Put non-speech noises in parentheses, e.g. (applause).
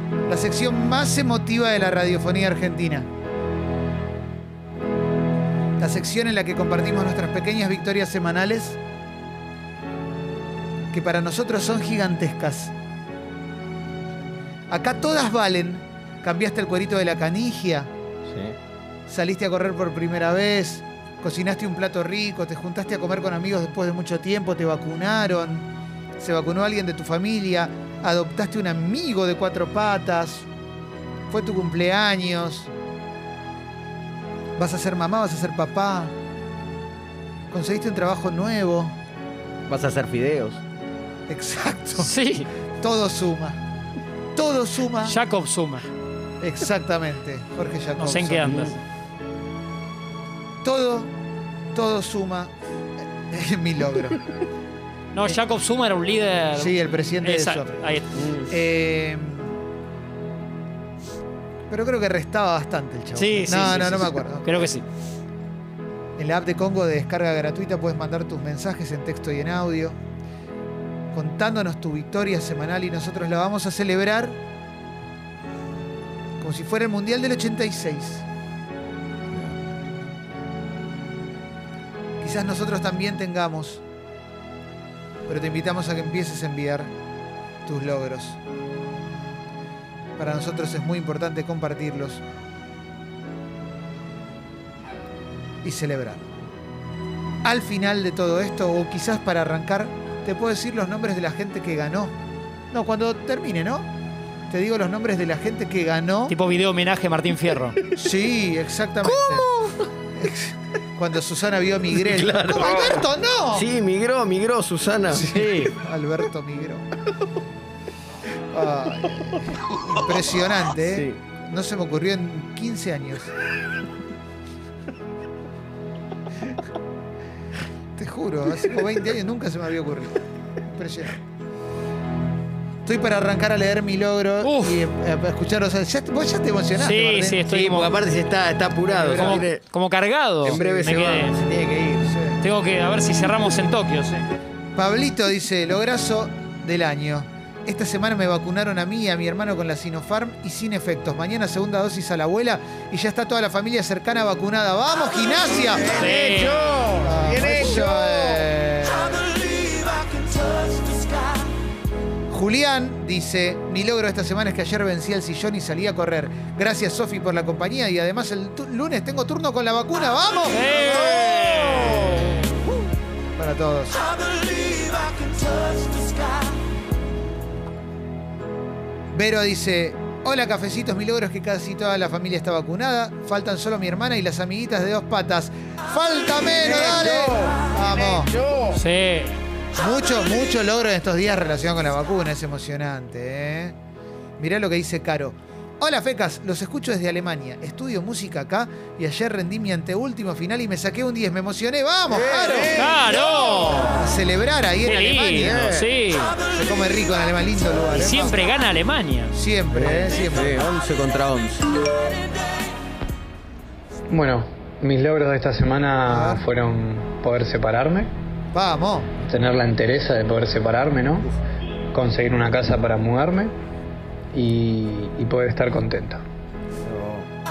la sección más emotiva de la radiofonía argentina. La sección en la que compartimos nuestras pequeñas victorias semanales, que para nosotros son gigantescas. Acá todas valen. Cambiaste el cuerito de la canigia, Sí. saliste a correr por primera vez, cocinaste un plato rico, te juntaste a comer con amigos después de mucho tiempo, te vacunaron, se vacunó alguien de tu familia, adoptaste un amigo de cuatro patas, fue tu cumpleaños, vas a ser mamá, vas a ser papá, conseguiste un trabajo nuevo, Vas a hacer fideos. exacto, (laughs) Sí, todo suma, todo suma, Jacob Zuma. exactamente, Jorge Jacobson. No sé en qué andas. todo, todo suma (laughs) en mi logro. No, Jacob Zuma era un líder. Sí, el presidente de Exacto, Suárez. ahí está. Eh, pero creo que restaba bastante el chavo. Sí, no, sí, no, sí, no, sí, me sí. acuerdo. Creo que sí. En la app de Congo de descarga gratuita puedes mandar tus mensajes en texto y en audio, contándonos tu victoria semanal y nosotros la vamos a celebrar como si fuera el Mundial del 86. Quizás nosotros también tengamos, pero te invitamos a que empieces a enviar tus logros. Para nosotros es muy importante compartirlos y celebrar. Al final de todo esto, o quizás para arrancar, te puedo decir los nombres de la gente que ganó. No, cuando termine, ¿no? Te digo los nombres de la gente que ganó. Tipo video homenaje a (laughs) Martín Fierro. Sí, exactamente. ¿Cómo? (laughs) Cuando Susana vio a Migrel. ¿Cómo, Alberto? ¡No! Sí, migró, migró, Susana. Sí. Alberto migró. Ay, impresionante, ¿eh? No se me ocurrió en 15 años. Te juro, hace como 20 años nunca se me había ocurrido. Impresionante. Estoy para arrancar a leer mi logro Uf. y eh, a escucharos. Ya, vos ya te emocionaste. Sí, Martín. sí, estoy Sí, como- porque aparte se está, está apurado. como, se tiene- como cargado. en breve me se quedé. va, se tiene que ir. Sí. Tengo que a ver si cerramos en Tokio. sí. Pablito dice, lograzo del año. Esta semana me vacunaron a mí y a mi hermano con la Sinopharm y sin efectos. Mañana segunda dosis a la abuela y ya está toda la familia cercana vacunada. ¡Vamos, gimnasia! Sí. Ah, eso es. Julián dice, mi logro esta semana es que ayer vencí al sillón y salí a correr. Gracias, Sofi, por la compañía y además el tu- lunes tengo turno con la vacuna. ¡Vamos! ¡Eh! Para todos. Vero dice, hola cafecitos, mi logro es que casi toda la familia está vacunada, faltan solo mi hermana y las amiguitas de dos patas. ¡Falta menos, dale! Vamos. Sí. Mucho, mucho logro en estos días relacionado con la vacuna, es emocionante. ¿eh? Mirá lo que dice Caro. Hola fecas, los escucho desde Alemania, estudio música acá y ayer rendí mi anteúltima final y me saqué un 10, me emocioné, vamos, Caro. ¡Claro! A celebrar ahí en ¡Qué Alemania. eh. lindo! Sí. Se come rico en Alemania, lindo lugar. Y ¿eh? siempre gana Alemania. Siempre, ¿eh? siempre. Sí, 11 contra 11. Bueno, mis logros de esta A semana ver. fueron poder separarme, Vamos. tener la entereza de poder separarme, ¿no? Conseguir una casa para mudarme y, y poder estar contento.